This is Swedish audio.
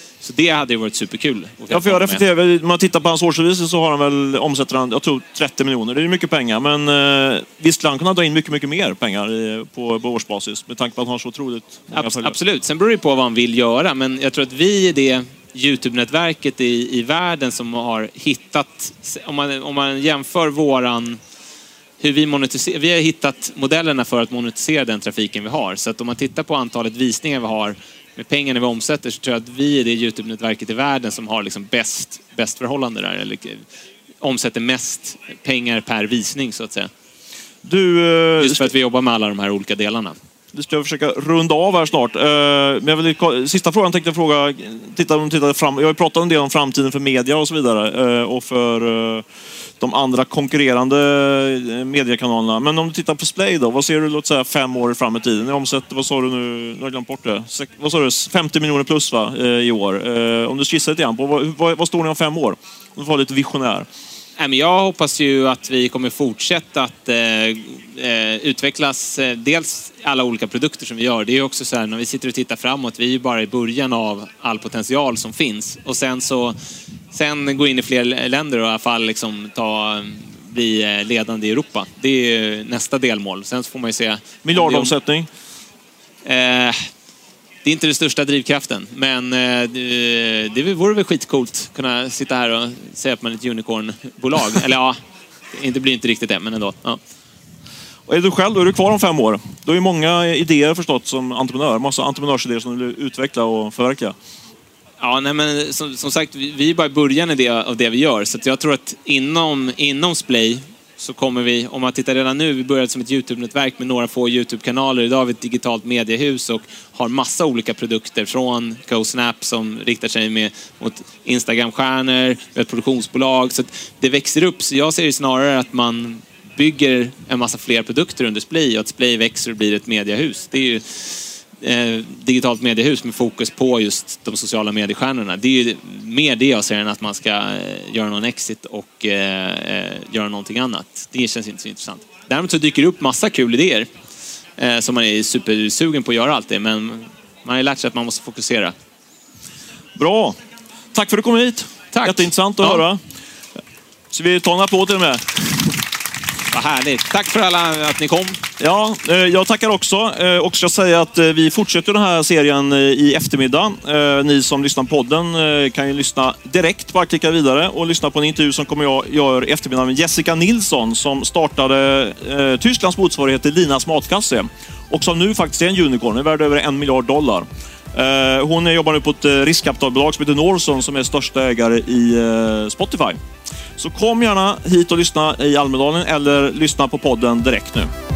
Så det hade ju varit superkul. Ja, för jag reflekterar, om man tittar på hans årsredovisning så har han väl omsätter han, jag tror 30 miljoner. Det är ju mycket pengar, men eh, visst skulle han kunna dra in mycket, mycket mer pengar i, på, på årsbasis med tanke på att han har så otroligt många Abs- följare. absolut, sen beror det på vad han vill göra. Men jag tror att vi är det Youtube-nätverket i, i världen som har hittat... Om man, om man jämför våran... Hur vi monetiserar... Vi har hittat modellerna för att monetisera den trafiken vi har. Så att om man tittar på antalet visningar vi har med pengarna vi omsätter så tror jag att vi är det Youtube-nätverket i världen som har liksom bäst, bäst förhållande där. Eller omsätter mest pengar per visning så att säga. Du, eh, Just för att vi jobbar med alla de här olika delarna. Vi ska försöka runda av här snart. Eh, Men jag vill, sista frågan tänkte jag fråga, titta, tittar fram, jag har ju pratat en del om framtiden för media och så vidare eh, och för de andra konkurrerande eh, mediekanalerna. Men om du tittar på Splay då, vad ser du låt säga fem år fram i tiden? Ni omsätter, vad sa du nu, nu har jag glömt bort det. Vad sa du, 50 miljoner plus va, eh, i år. Eh, om du skissar lite grann på, vad, vad, vad står ni om fem år? Om du får vara lite visionär. Men jag hoppas ju att vi kommer fortsätta att eh, eh, utvecklas, eh, dels alla olika produkter som vi gör. Det är ju också så här, när vi sitter och tittar framåt, vi är ju bara i början av all potential som finns. Och sen så, sen gå in i fler länder och i alla fall liksom ta, bli eh, ledande i Europa. Det är ju nästa delmål. Sen så får man ju se... Miljardomsättning. Eh, det är inte den största drivkraften, men eh, det, vore väl skitcoolt att kunna sitta här och säga att man är ett unicornbolag. Eller ja, det blir inte riktigt det, men ändå. Ja. Och är du själv, då är du kvar om fem år. Du har ju många idéer förstått som entreprenör. Massa entreprenörsidéer som du vill utveckla och förverkliga. Ja, nej, men som, som sagt, vi är bara i början av det, av det vi gör. Så jag tror att inom, inom Splay så kommer vi, om man tittar redan nu, vi började som ett YouTube-nätverk med några få YouTube-kanaler. Idag har vi ett digitalt mediehus och har massa olika produkter från GoSnap som riktar sig med, mot Instagram-stjärnor, vi har ett produktionsbolag. Så att det växer upp. Så jag ser det snarare att man bygger en massa fler produkter under Splay och att Splay växer och blir ett mediehus. Det är ju eh, digitalt mediehus med fokus på just de sociala mediestjärnorna. Det är ju mer det jag ser än att man ska eh, göra någon exit och eh, eh, göra någonting annat. Det känns inte så intressant. Däremot så dyker det upp massa kul idéer som man är supersugen på att göra alltid, men man har ju lärt sig att man måste fokusera. Bra! Tack för att du kom hit. Tack. Jätteintressant att Ja. höra. Så vi tar en applåd till och med. Vad härligt. Tack för alla att ni kom. Ja, eh, jag tackar också. Eh, och ska säga att eh, vi fortsätter den här serien i eftermiddag. Ni som lyssnar på podden kan ju lyssna direkt, bara klicka vidare och lyssna på en intervju som kommer jag göra i eftermiddag med Jessica Nilsson som startade Tysklands motsvarighet till Linas matkasse och som nu faktiskt är en unicorn, är värd över en miljard dollar. Hon jobbar nu på ett riskkapitalbolag som heter Norson som är största ägare i Spotify. Så kom gärna hit och lyssna i Almedalen eller lyssna på podden direkt nu.